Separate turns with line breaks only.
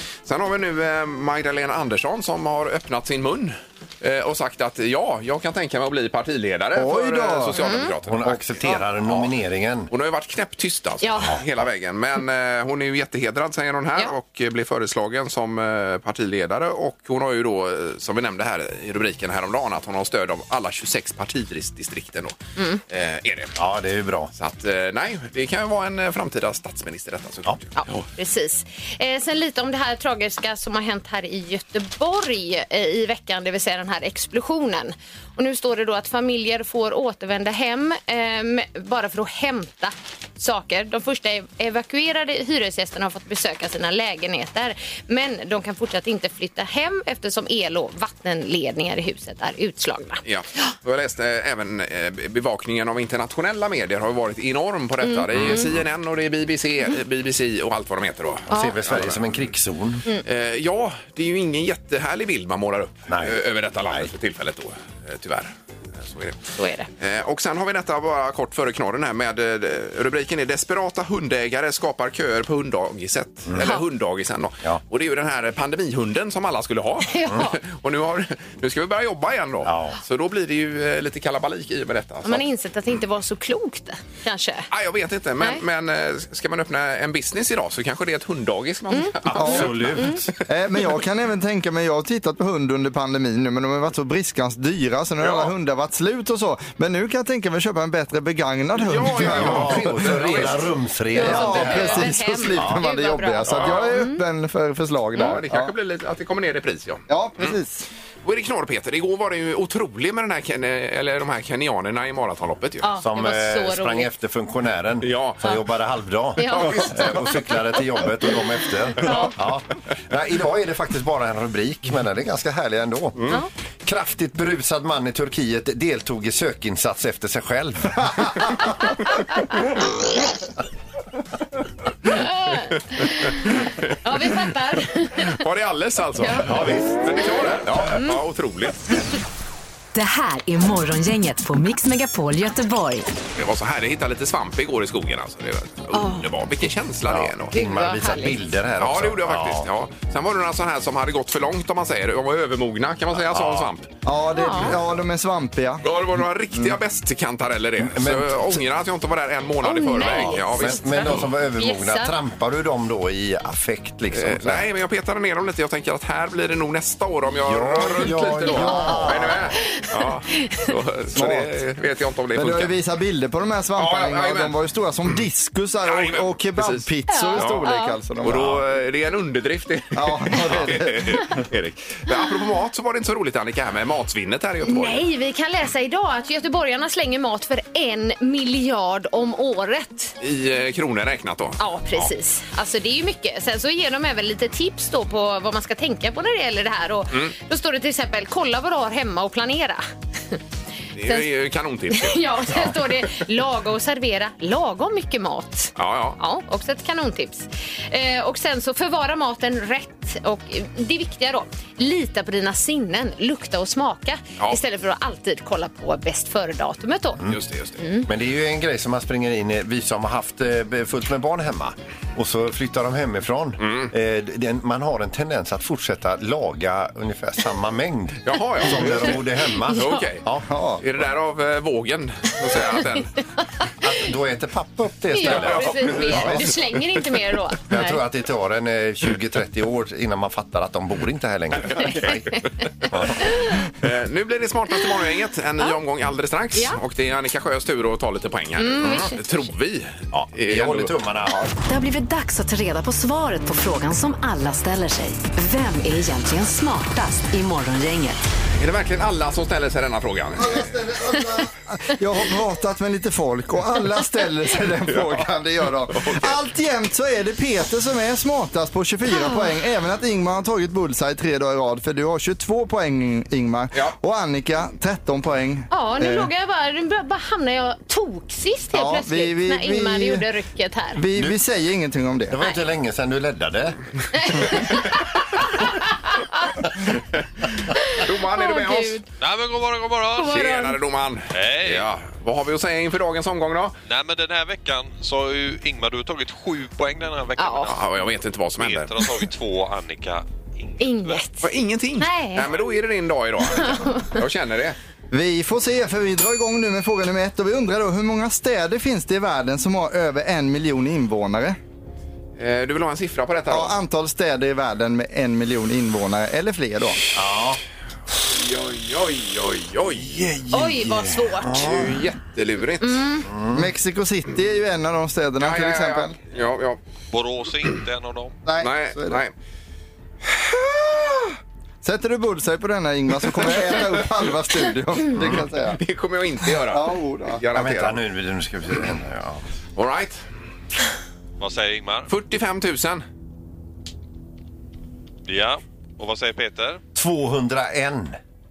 Sen har vi nu eh, Magdalena Andersson som har öppnat sin mun eh, och sagt att ja, jag kan tänka mig att bli partiledare
Oj
för eh,
då.
Socialdemokraterna.
Mm. Hon
Och-
accepterar
Ja.
nomineringen.
Hon har ju varit knäpptyst alltså,
Ja.
hela vägen. Men eh, hon är ju jättehedrad säger hon här
Ja.
och eh, blev föreslagen som eh, partiledare. Och hon har ju då, eh, som vi nämnde här i rubriken häromdagen, att hon har stöd av alla 26 partidistrikten. Då.
Mm.
Eh, är det.
Ja, det är ju bra.
Så att eh, nej, det kan ju vara en eh, framtida statsminister detta såklart.
Ja, precis. Eh, sen lite om det här tragiska som har hänt här i Göteborg eh, i veckan, det vill säga den här explosionen. Och nu står det då att familjer får återvända hem ehm, bara för att hämta saker. De första ev- evakuerade hyresgästerna har fått besöka sina lägenheter men de kan fortsatt inte flytta hem eftersom el och vattenledningar i huset är utslagna.
Ja. Jag läste eh, även eh, bevakningen av internationella medier har ju varit enorm på
Mm.
detta. Det är CNN och det är BBC, eh, BBC och allt vad de heter då.
Hon ser väl Sverige som en krigszon.
Eh, Ja, det är ju ingen jättehärlig bild man målar upp
Nej.
eh, över detta landet för tillfället då, eh, tyvärr. Eh, Så är det.
Så är det.
Eh, Och sen har vi detta bara kort före knorren här med eh, rubriken är Desperata hundägare skapar köer på hunddagiset. Eller hunddagisen då.
Mm. Ja.
Och det är ju den här pandemihunden som alla skulle ha. Mm.
Ja.
och nu, har, nu ska vi börja jobba igen då.
Ja.
Så då blir det ju eh, lite kalabalik i och med detta. Så
Man
att-
har insett att det inte var så klokt kanske.
Ah, jag vet inte, men, men eh, ska man öppna en business idag så kanske det är ett hunddagis
Mm.
man Mm.
Absolut.
Eh, Men jag kan även tänka mig, jag har tittat på hund under pandemin nu men de har varit så briskans dyra så nu har
Ja.
alla hundar varit slut och så. Men nu kan jag tänka mig att köpa en bättre begagnad hund.
Ja, ja, ja.
Och så reda rumsreda.
Ja,
Ja,
precis.
hem.
Så slipper
Ja.
man det
Gud, vad bra.
jobbiga. Så att jag är öppen för förslag där.
Ja, det kanske blir lite, att det kommer ner i pris. Ja.
Ja, precis.
Och är det knorr, Peter? Igår var det ju otroligt med den här, ken- eh, eller de här kenyanerna i maratonloppet. Ju.
Ja,
Som
det var så
eh, sprang
roligt.
efter funktionären
Ja.
som jobbade halvdag
Ja.
Eh, och cyklade till jobbet och de efter. Ja. Nej, idag är det faktiskt bara en rubrik, men den är ganska härlig ändå.
Mm.
Kraftigt berusad man i Turkiet deltog i sökinsats efter sig själv.
Ja, vi fattar.
Var det alldeles alltså? Ja, visst. Men det knorr det? Ja,
Mm.
ja, otroligt.
Det här är Morgongänget på Mix Megapol Göteborg.
Det var så här, jag hittade lite svamp igår i skogen. Alltså. Det var underbart. Vilken känsla det är ändå.
Ingmar har
vad
visat
härligt.
bilder här
Ja,
också.
det gjorde jag faktiskt. Ja. Sen var det några sådana här som hade gått för långt om man säger. De var övermogna kan man säga, sa en svamp.
Ja, det, ja, de är svampiga.
Ja, det var några riktiga bästkantareller det. Så
Men-
jag ångrar att jag inte var där en månad i
Åh,
förväg.
nej.
Ja, visst.
Men, men de som var övermogna,
Bjässar.
trampar du dem då i affekt liksom?
Eh, Nej, men jag petade ner dem lite. Jag tänker att här blir det nog nästa år om jag
Ja,
rör runt
ja,
lite då.
ja.
Är ni med? Ja. Så, så det vet jag inte om det
Men du har ju
funkar.
visat bilder på de här
Ja,
svamparna
ja,
Ingmar, och
jajamän.
De var ju stora som diskusar
Jajamän,
och, och kebabpizzor i
precis.
storlek
Ja.
alltså. De
Och
var-
då, eh, det är en underdrift det.
Ja, ja, det är
Erik. Men apropå mat så var det inte så roligt Annika här med matsvinnet här i Göteborg.
Nej, vi kan läsa idag att göteborgarna slänger mat för en miljard om året.
I eh, kronor räknat då.
Ja, precis. Alltså det är ju mycket. Sen så ger de även lite tips då på vad man ska tänka på när det gäller det här. Och
Mm.
Då står det till exempel, kolla vad du har hemma och planera.
Det är ju kanontips.
ja, och sen står det, laga och servera lagom mycket mat.
Ja, ja.
Ja, också ett kanontips. Eh, och sen så förvara maten rätt. Och eh, det viktiga då, lita på dina sinnen, lukta och smaka
Ja. Mm.
istället för att alltid kolla på bäst före-datumet. Då.
Just det, just det.
Mm.
Men det är ju en grej som man springer in i, vi som har haft eh, fullt med barn hemma och så flyttar de hemifrån. Eh, den, man har en tendens att fortsätta laga ungefär samma mängd
Jaha, ja.
som när de bodde hemma.
Ja, okej.
Ja.
Ja.
Är det där av eh, vågen? Så att säga, att den,
Att då äter pappa upp det
Ja,
istället.
precis. Du slänger inte mer då?
Jag tror att det tar en eh, 20-30 år innan man fattar att de bor inte här längre.
eh, nu blir det smartaste morgongänget. En ny omgång alldeles strax.
Ja.
Och det är Annika Sjös tur att ta lite poäng här. Mm. Tror vi. Eh, Ja,
Jag håller tummarna.
Det har blivit dags att ta reda på svaret på frågan som alla ställer sig. Vem är egentligen smartast i Morgongänget?
Är det verkligen alla som ställer sig denna frågan?
Jag har pratat med lite folk och alla ställer sig den frågan, det gör de. Alltjämt så är det Peter som är smartast på 24
Ah.
poäng, även att Ingmar har tagit bullseye tre dagar i rad, för du har 22 poäng Ingmar.
Ja.
Och Annika 13 poäng.
Ja, nu
Eh,
låg jag bara, nu bara hamnar jag toksist helt
Ja,
plötsligt
vi- vi-
när Ingmar
vi-
gjorde rycket här.
vi, vi säger ingenting om
Det
det.
var inte länge sedan du leddade.
Domaren, är du med
Åh,
oss?
Gud.
Nej men god morgon, god morgon.
morgon.
Tjenare domaren!
Hej.
Ja. Vad har vi att säga inför dagens omgång då?
Nej men den här veckan så har ju Ingmar, du har tagit sju poäng den här veckan.
Ja.
Ja, jag vet inte vad som händer.
Peter har tagit två, Annika inget.
Inget.
Va, Ingenting?
Nej.
men då är det din dag idag. Annika. Jag känner det.
Vi får se, för vi drar igång nu med fråga nummer ett och vi undrar då hur många städer finns det i världen som har över en miljon invånare?
Eh, Du vill ha en siffra på detta?
Ja,
Då?
antal städer i världen med en miljon invånare eller fler då.
Oj, oj, oj, oj.
Oj, vad svårt.
Det är ju jättelurigt.
Mm.
Mexico City är ju en av de städerna
Ja,
till
ja, ja,
exempel.
Ja, ja.
Borås är inte en av dem.
Nej,
så är det.
nej.
Sätter du bullseye på denna Ingmar så kommer jag äta upp halva studion.
Mm.
Det kan jag säga.
Det kommer jag inte göra.
Ja, jo då.
Ja, vänta
Garanterat.
nu, nu ska vi se. Ja.
All right.
Vad säger Ingmar?
45 000.
Ja. Och vad säger Peter?
201.